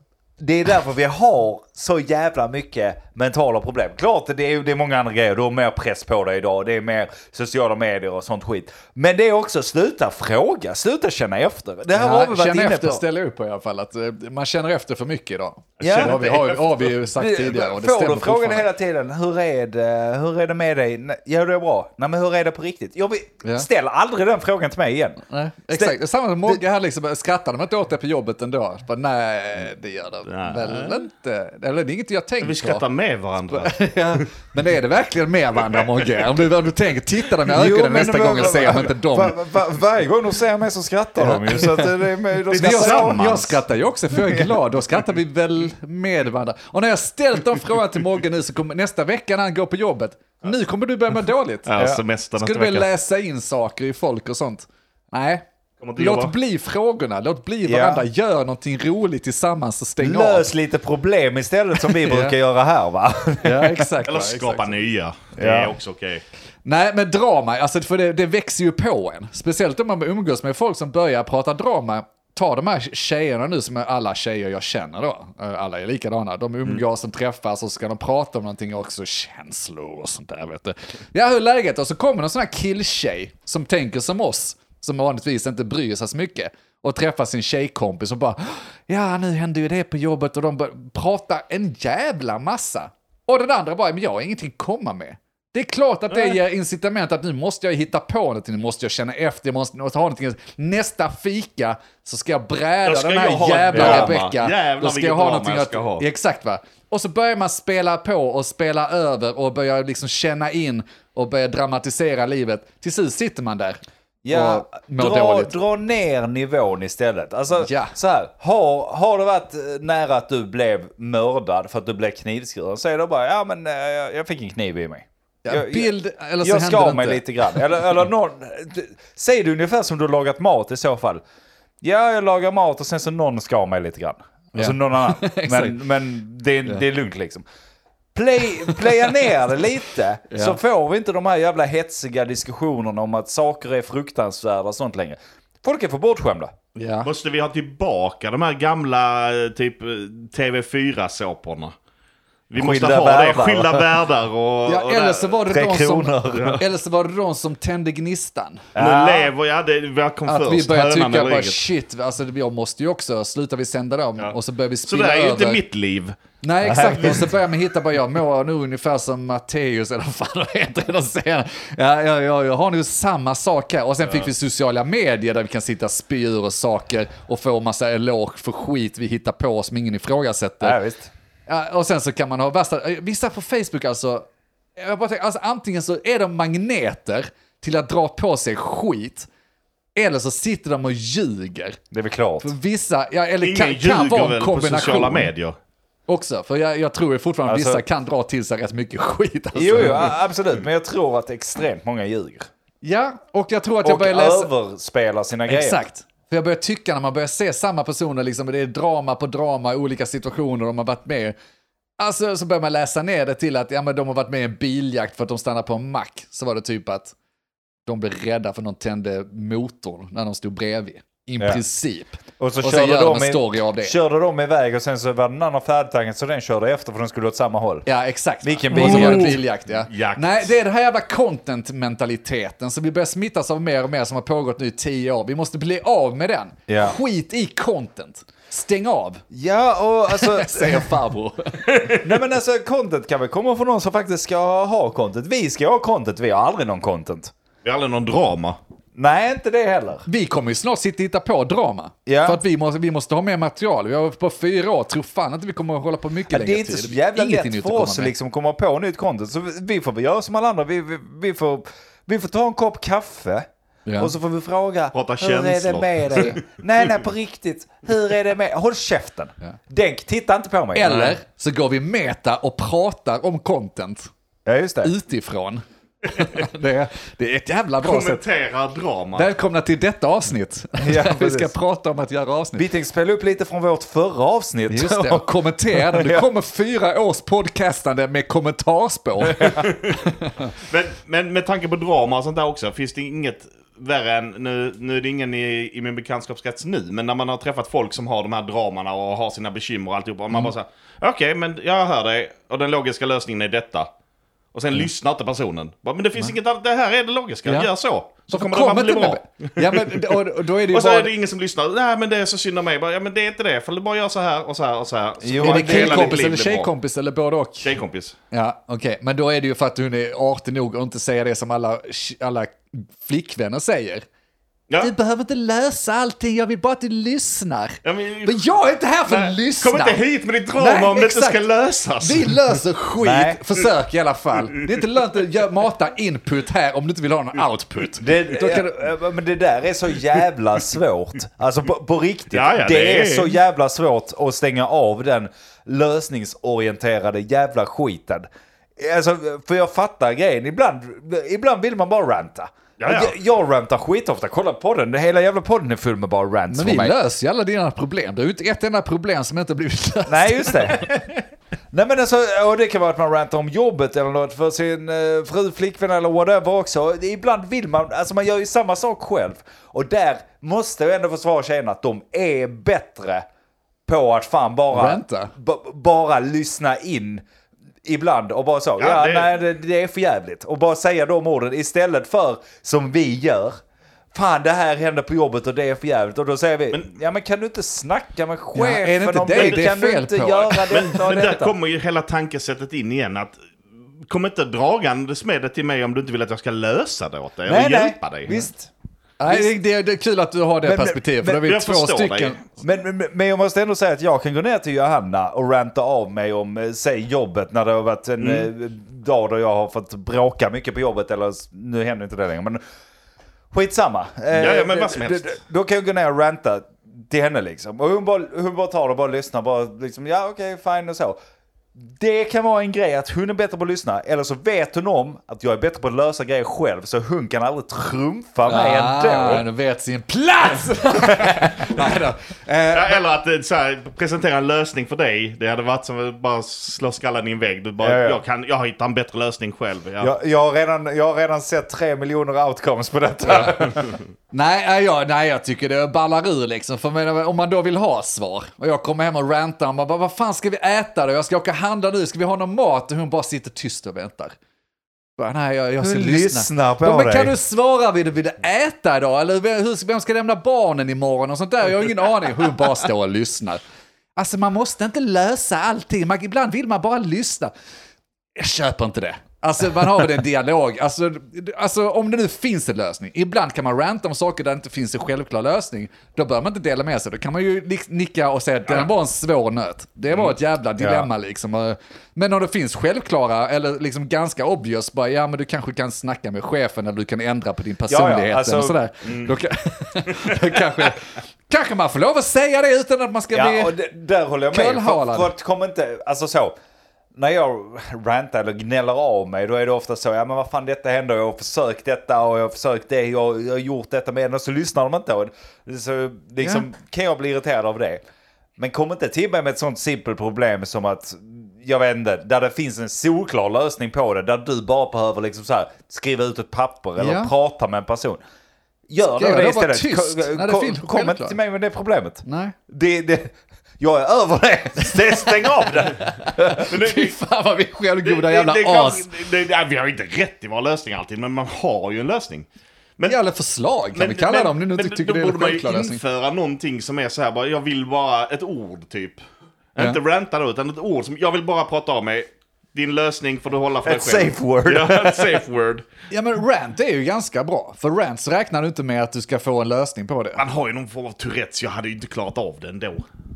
det är därför vi har så jävla mycket mentala problem. Klart det är, det är många andra grejer, du har mer press på dig idag, det är mer sociala medier och sånt skit. Men det är också sluta fråga, sluta känna efter. Det här har vi varit känna inne efter på. ställer jag upp på i alla fall. Att, eh, man känner efter för mycket idag. Ja. Det har vi, har, har vi ju sagt Det- tidigare och det Får du frågan hela tiden, hur är, det, hur är det med dig? Ja, det är bra. Nej, men hur är det på riktigt? Jag vill, Ja. Ställ aldrig den frågan till mig igen. Nej, exakt, det... samma som Mogge här liksom, skrattar de inte åt det på jobbet ändå? Bara, nej, det gör de Nej. väl inte. Eller det är inget jag tänker Vi skrattar med varandra. ja, men är det verkligen med varandra Mogge? Om du, om du tänker, titta dem i ögonen nästa gång och se om inte de... Va, va, varje gång de ser mig så skrattar de ju. Så att det är med, de skrattar jag, jag skrattar ju också för jag är glad, då skrattar vi väl med varandra. Och när jag ställt de frågorna till Mogge nu så kommer nästa vecka när han går på jobbet, nu kommer du börja må dåligt. Ja, semester Ska du väl vecka. läsa in saker i folk och sånt? Nej. Jobba. Låt bli frågorna, låt bli Ja. varandra, gör någonting roligt tillsammans och stäng Lös lite problem istället som vi Ja. brukar göra här va? av. Ja, exakt. Eller skapa exakt. nya. Det Ja. är också okej. Nej, men drama, alltså för det, det växer ju på en. Speciellt om man umgås med folk som börjar prata drama. Ta de här tjejerna nu som är alla tjejer jag känner då. Eh, Alla är likadana. De umgås, de träffas och så ska de prata om någonting också. Känslor och sånt där vet du. Ja, hur är läget? Och så kommer någon sån här killtjej som tänker som oss. Som vanligtvis inte bryr sig så mycket. Och träffar sin tjejkompis och bara Ja, nu hände ju det på jobbet och de pratar en jävla massa. Och den andra bara, men jag har ingenting att komma med. Det är klart att det ger incitament att nu måste jag hitta på någonting, nu måste jag känna efter, jag måste, måste ha någonting. Nästa fika så ska jag bräda ska den här jävla. Rebecka. Då ska jag ha någonting jag att... ska ha. Exakt va. Och så börjar man spela på och spela över och börjar liksom känna in och börja dramatisera livet. Till slut sitter man där Ja, dra, dra ner nivån istället. Alltså, Ja. så här, har, har det varit eh, nära att du blev mördad för att du blev knivskuren så är det bara, ja men eh, jag jag fick en kniv i mig. Ja, jag, bild, eller så jag skar det mig inte. lite grann. Eller, eller någon, säg det ungefär som du har lagat mat i så fall. Ja, jag lagar mat och sen så någon ska mig lite grann. Alltså Ja. någon annan. Men men det, är, det är lugnt liksom. Play, playa ner det lite, Ja. så får vi inte de här jävla hetsiga diskussionerna om att saker är fruktansvärda och sånt längre. Folk är för bortskämda. Ja. Måste vi ha tillbaka de här gamla eh, typ eh, TV4-såporna? Vi måste Skilda ha världar. det, skilda världar och... Ja, och eller så var det Tre de som, eller så var det de som tände gnistan. Nu Ja. lever jag, det, vad kom Att först? vi börjar hönan tycka bara ägget? shit, alltså jag måste ju också, slutar vi sända dem Ja. och så börjar vi Så spilla det är ju inte över. mitt liv. Nej exakt, och så börjar man hitta bara jag mår nu ungefär som Matteus eller vad fan det heter. De säger, ja, ja, ja, jag har nog samma sak här. Och sen fick vi sociala medier där vi kan sitta och spy ur saker och få massa eloge för skit vi hittar på som ingen ifrågasätter. Ja, visst. Ja, och sen så kan man ha värsta, eh, vissa på Facebook alltså, jag bara tänker, alltså antingen så är de magneter till att dra på sig skit, eller så sitter de och ljuger. Det är väl klart. För vissa, ja, eller Ingen kan, kan vara ljuger en väl på kombination. sociala medier? Också, för jag, jag tror fortfarande att Alltså- vissa kan dra till sig rätt mycket skit. Alltså. Jo, jo, absolut. Men jag tror att extremt många ljuger. Ja, och jag tror att jag Och börjar läsa... överspelar sina grejer. Exakt. För jag börjar tycka när man börjar se samma personer, liksom, det är drama på drama i olika situationer de har varit med. Alltså så börjar man läsa ner det till att ja, men de har varit med i en biljakt för att de stannar på en mack. Så var det typ att de blev rädda för att någon tände motorn när de stod bredvid. I Ja. princip. Och så Och sen körde de story av det. i, körde de iväg och sen så var den andra färdtanken så den körde efter för den skulle åt samma håll. Ja, exakt. Vilken Och så var det biljakt. ja. Jakt. Nej, det är den här jävla content-mentaliteten som vi börjar smittas av mer och mer som har pågått nu i tio år. Vi måste bli av med den. Ja. Skit i content. Stäng av, Ja, och alltså... säger farbror. nej men alltså content kan väl komma från någon som faktiskt ska ha content. Vi ska ha content, vi har aldrig någon content. Det är aldrig någon drama. Nej, inte det heller. Vi kommer ju snart sitta och hitta på drama. Ja. För att vi måste, vi måste ha mer material. Vi har på fyra år, tror fan inte vi kommer att hålla på mycket Ja, längre det är inte tid. så jävla lätt för oss att liksom komma på nytt content. Så vi- får göra som alla andra. Vi, vi, vi, får, vi får ta en kopp kaffe. Ja. Och så får vi fråga, Prata hur är det känslor." med dig? nej, nej, på riktigt. Hur är det med Håll käften. Ja. Denk, titta inte på mig. Eller så går vi meta och pratar om content Ja, just det. utifrån. det, är, det är ett jävla bra sätt. Kommentera drama. Välkomna till detta avsnitt. Ja, vi ska prata om att göra avsnitt. Vi tänkte spela upp lite från vårt förra avsnitt. Just det, och kommentera. Det Ja. kommer fyra års podcastande med kommentarspår. Men, men med tanke på drama och sånt där också, finns det inget värre än, nu, nu är det ingen i, i min bekantskapskrets nu, men när man har träffat folk som har de här dramana och har sina bekymmer och alltihopa, och man bara såhär, okej, men jag hör dig, och den logiska lösningen är detta. Och sen lyssnar inte personen. Men det finns inget annat, det här är det logiska, Ja. gör så. Så kommer Kom det bli bra. Ja, men, och, då är det ju Och så bara... är det ingen som lyssnar. Nej men det är så synd om mig. Bara, ja men det är inte det. För du bara gör så här och så här och så här. Så Jo, kommer Är det killkompis eller tjejkompis eller både och? Tjejkompis. Ja, okej. Men då är det ju för att hon är artig nog att inte säga det som alla, alla flickvänner säger. Ja. Du behöver inte lösa allting, jag vill bara att du lyssnar. Ja, men, Men jag är inte här för att Nej, lyssna. Kom inte hit med ditt drama Nej, om det inte ska lösas. Vi löser skit, Nej. försök i alla fall. Det är inte lönt att mata input här om du inte vill ha någon output. Det, Då kan ja, men det där är så jävla svårt. Alltså på, på riktigt. Ja, ja, det, det är... är- så jävla svårt att stänga av den lösningsorienterade jävla skiten. Alltså, för jag fattar grejen. Ibland, ibland vill man bara ranta. Ja, ja. Jag, jag rantar skitofta. Kolla podden. Hela jävla podden är full med bara rants Men vi mig. löser ju alla dina problem. Det är ju inte ett enda problem som inte har blivit löst. Nej, just det. Nej men alltså, och det kan vara att man rantar om jobbet eller något för sin eh, fru, flickvän eller whatever också. Ibland vill man, alltså man gör ju samma sak själv. Och där måste jag ändå försvara tjejerna att de är bättre på att fan bara, bara lyssna in ibland och bara så, ja, Ja, det- nej det, det är för jävligt. Och bara säga de orden istället för som vi gör. Fan det här hände på jobbet och det är för jävligt. Och då säger vi, Men- ja men kan du inte snacka med Ja, är det chefen inte om dig det är Kan du inte på? göra detta Men, och men där kommer ju hela tankesättet in igen att Kom inte dragandes med det till mig om du inte vill att jag ska lösa det åt dig Nej, eller nej, hjälpa dig. visst. Nej, det, det, det är kul att du har det Men- perspektivet, för då men- är vi jag två stycken. Men, men, men jag måste ändå säga att jag kan gå ner till Johanna och ranta av mig om, eh, säg jobbet, när det har varit en Mm. eh, dag då jag har fått bråka mycket på jobbet, eller nu händer inte det längre, men skitsamma. Eh, Ja, ja, men vad som helst. Då kan jag gå ner och ranta till henne liksom. Och hon bara, hon bara tar det och bara lyssnar, bara liksom, ja okej, fine och så. Det kan vara en grej att hon är bättre på att lyssna, eller så vet hon om att jag är bättre på att lösa grejer själv, så hon kan aldrig trumfa mig Ah, ändå. du vet sin plats! Nej då. Eh, eller att eh, så här, presentera en lösning för dig. Det hade varit som att bara slå skallen i en vägg. Du bara, Ja, ja. Jag, kan, jag hittar en bättre lösning själv. Ja. Jag, jag, har redan, jag har redan sett tre miljoner outcomes på detta. Nej, nej, jag, nej, jag tycker det ballar ur liksom. För om man då vill ha svar och jag kommer hem och rantar man bara, vad fan ska vi äta då? Jag ska åka handla nu, ska vi ha någon mat? Och hon bara sitter tyst och väntar. Bara, nej, jag, jag ska lyssna. lyssnar på men dig. kan du svara, vill du, vill du äta idag? Eller hur, vem ska lämna barnen imorgon och sånt där? Jag har ingen aning. Hon bara står och lyssnar. Alltså man måste inte lösa allting. Man, ibland vill man bara lyssna. Jag köper inte det. Alltså man har väl en dialog. Alltså, alltså om det nu finns en lösning. Ibland kan man ranta om saker där det inte finns en självklar lösning. Då behöver man inte dela med sig. Då kan man ju nicka och säga att det var en svår nöt. Det var ett jävla dilemma liksom. Och- Men om det finns självklara eller liksom ganska obvious, bara ja men du kanske kan snacka med chefen eller du kan ändra på din personlighet alltså- eller sådär. Då, kan, då kanske, kanske man får lov att säga det utan att man ska bli... Ja, och det, där håller jag med. För, för att kommer inte, alltså så. När jag rantar eller gnäller av mig, då är det ofta så, ja men vad fan detta händer, jag har försökt detta och jag har försökt det, jag, jag har gjort detta med och så lyssnar de inte. Och så liksom kan jag bli irriterad av det. Men kom inte till mig med ett sånt simpelt problem som att, jag vet inte, där det finns en solklar lösning på det, där du bara behöver liksom så här, skriva ut ett papper eller Ja. prata med en person. Gör Ska det vara istället. tyst Kom- när det kom- inte till mig med det problemet. Nej. Det, det, jag är över det. Stäng av det. Men det, Fy fan vad vi är självgoda det- jävla det as. det, det, ja, vi har inte rätt i vår lösning alltid, men man har ju en lösning. Men, eller förslag kan vi kalla dem, om ni nu men tycker då det borde man ju införa någonting som är så här, bara, jag vill bara ett ord typ. Ja. Inte ranta då, utan ett ord som, jag vill bara prata av mig. Din lösning får du hålla för dig själv. safe word. Ja, ett safe word. Ja men rant är ju ganska bra. För rant så räknar du inte med att du ska få en lösning på det. Man har ju någon form av Tourettes, jag hade ju inte klarat av det ändå.